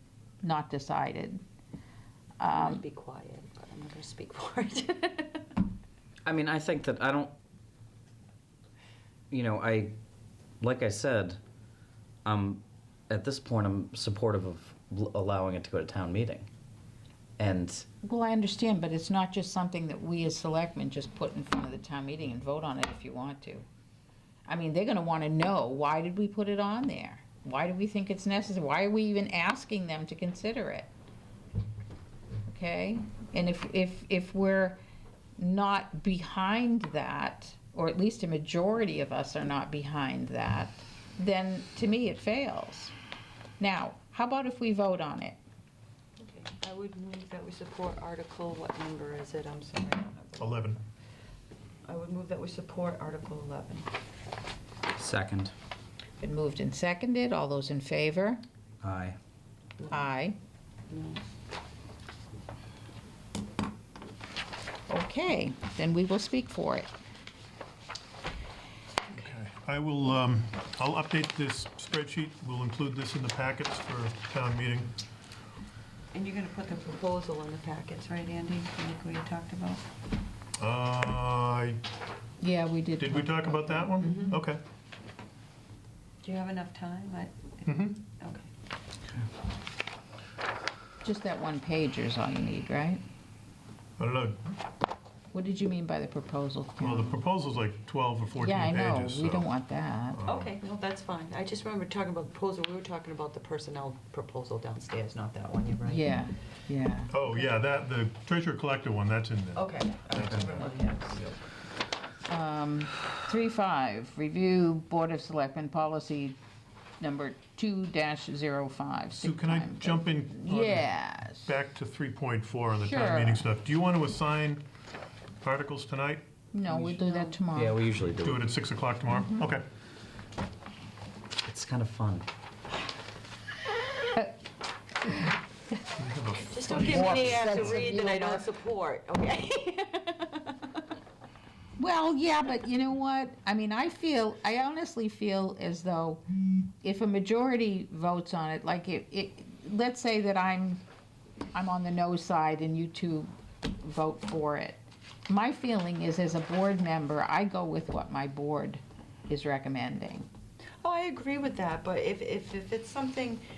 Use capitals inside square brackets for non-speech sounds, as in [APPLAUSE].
not decided. I might be quiet, but I'm not going to speak [LAUGHS] for it. I mean, I think that I don't, you know, I, like I said, I'm, at this point, I'm supportive of l- allowing it to go to town meeting. And, Well, I understand, but it's not just something that we as selectmen just put in front of the town meeting and vote on it if you want to. I mean, they're gonna wanna know, why did we put it on there? Why do we think it's necessary? Why are we even asking them to consider it? Okay, and if, if, if we're not behind that, or at least a majority of us are not behind that, then to me, it fails. Now, how about if we vote on it? Okay, I would move that we support Article, what number is it? I'm sorry. I don't have it. 11. I would move that we support Article 11. second, Been moved and seconded, all those in favor? aye. Aye. No. Okay, then we will speak for it. Okay. I will, um, I'll update this spreadsheet. We'll include this in the packets for town meeting. And you're going to put the proposal in the packets, right, Andy? Like we had talked about? Uh, Yeah, we did. Did we talk about that one? Mm-hmm. Okay. Do you have enough time? I- Mhm. Okay. Just that one pager is all you need, right? I don't know. What did you mean by the proposal? Karen? Well, the proposal's like 12 or 14 Yeah, I pages. know, we so- don't want that. Okay, no, that's fine. I just remember talking about the proposal, we were talking about the personnel proposal downstairs, not that one, you're right. Yeah, yeah. Oh, yeah, that, the treasurer collector one, that's in Oh, there. Okay. That's in there. Okay. Um, Three, five, review Board of Selectmen policy number two dash zero five. So can I jump in? on- Yes. Back to 3.4 on the town Sure. meeting stuff. Do you want to assign articles tonight? No, we'll do that tomorrow. Yeah, we usually Do do it it. at 6 o'clock tomorrow? Mm-hmm. Okay. It's kind of fun. We have a- Just don't give me any to read that I don't support, okay? [LAUGHS] Well, yeah, but you know what? I mean, I feel, I honestly feel as though if a majority votes on it, like it, it, let's say that I'm, I'm on the no side and you two vote for it. My feeling is, as a board member, I go with what my board is recommending. Oh, I agree with that, but if, if, if it's something